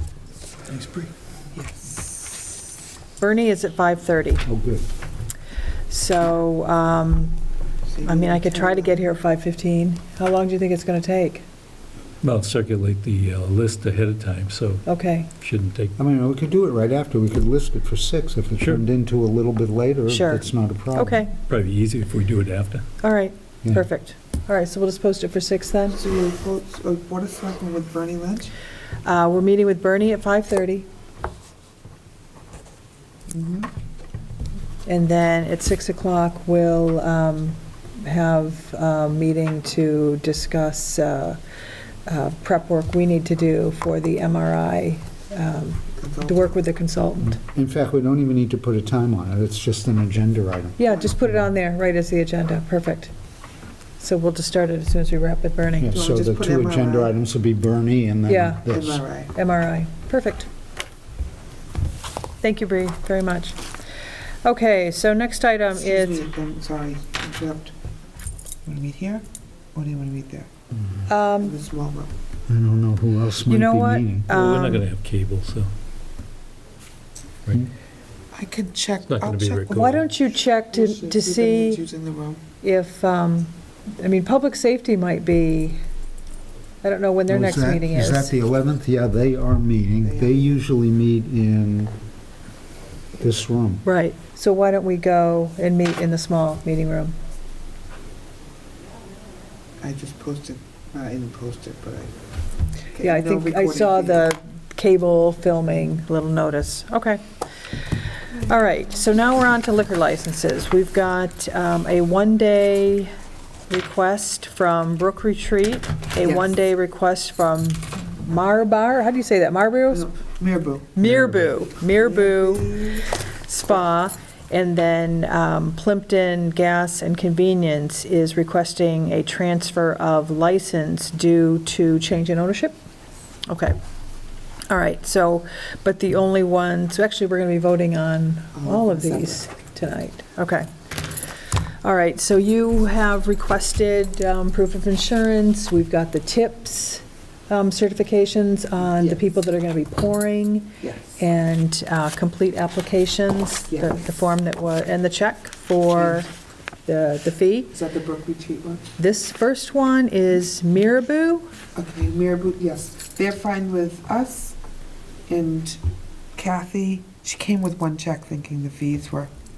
Thanks, Bree. Yes. Bernie is at 5:30, Oh, good. so um, I mean, I could try to get here at 5:15. How long do you think it's going to take? Well, circulate the uh, list ahead of time, so Okay, shouldn't take, I mean, we could do it right after. We could list it for six if it Sure. turned into a little bit later. Sure. It's not a problem. okay, probably easier if we do it after. all right, Yeah. perfect. All right, so we'll just post it for 6 then? So you post, uh, Board of Selectmen with Bernie Lynch? Uh, We're meeting with Bernie at 5:30, Mm-hmm. and then at 6 o'clock, we'll um, have a meeting to discuss uh, uh, prep work we need to do for the MRI, um, the work with the consultant. In fact, we don't even need to put a time on it. It's just an agenda item. Yeah, just put it on there, right as the agenda, perfect. So we'll just start it as soon as we wrap with Yeah, Bernie. wanna So just the put two agenda MRI? items would be Bernie and Yeah. then Am this. I right? Um, MRI. Perfect. Thank you, Bree, very much. Okay, so next item Excuse is, me, I'm sorry, interrupt. Want to meet here, or do you want to meet there? In um, the small room? I don't know who else you might know what? be meeting. Well, We're not Um, going to have cable, so. I can check, not gonna be I'll check. recorded. with- Why don't you check to, We'll to see if anyone see who's in the room. if, um, I mean, public safety might be, I don't know when their Oh, next that- meeting Is that is. the 11th? Yeah, they are meeting. They usually meet in this room. Right, so why don't we go and meet in the small meeting room? I just posted, uh, I didn't post it, but I. Okay, Yeah, I no think I recording saw fee. the cable filming little notice. Okay. All right, so now we're on to liquor licenses. We've got um, a one-day request from Brook Retreat, a Yes. one-day request from Marbar, how do you say that, Marbu? No, Mirabel. Mirbu, Mirbu Mirabel. Spa, and then um, Plimpton Gas and Convenience is requesting a transfer of license due to change in ownership? Okay. All right, so, but the only one, so actually, we're going to be voting on all of these tonight. Okay. All right, so you have requested um, proof of insurance. We've got the tips um, certifications on the Yes. people that are going to be pouring Yes. and uh, complete applications, the the form that was, and the check for the the fee. Is that the Brook Retreat one? This first one is Mirabou. Okay, Mirabel, yes. They're fine with us and Kathy. She came with one check thinking the fees were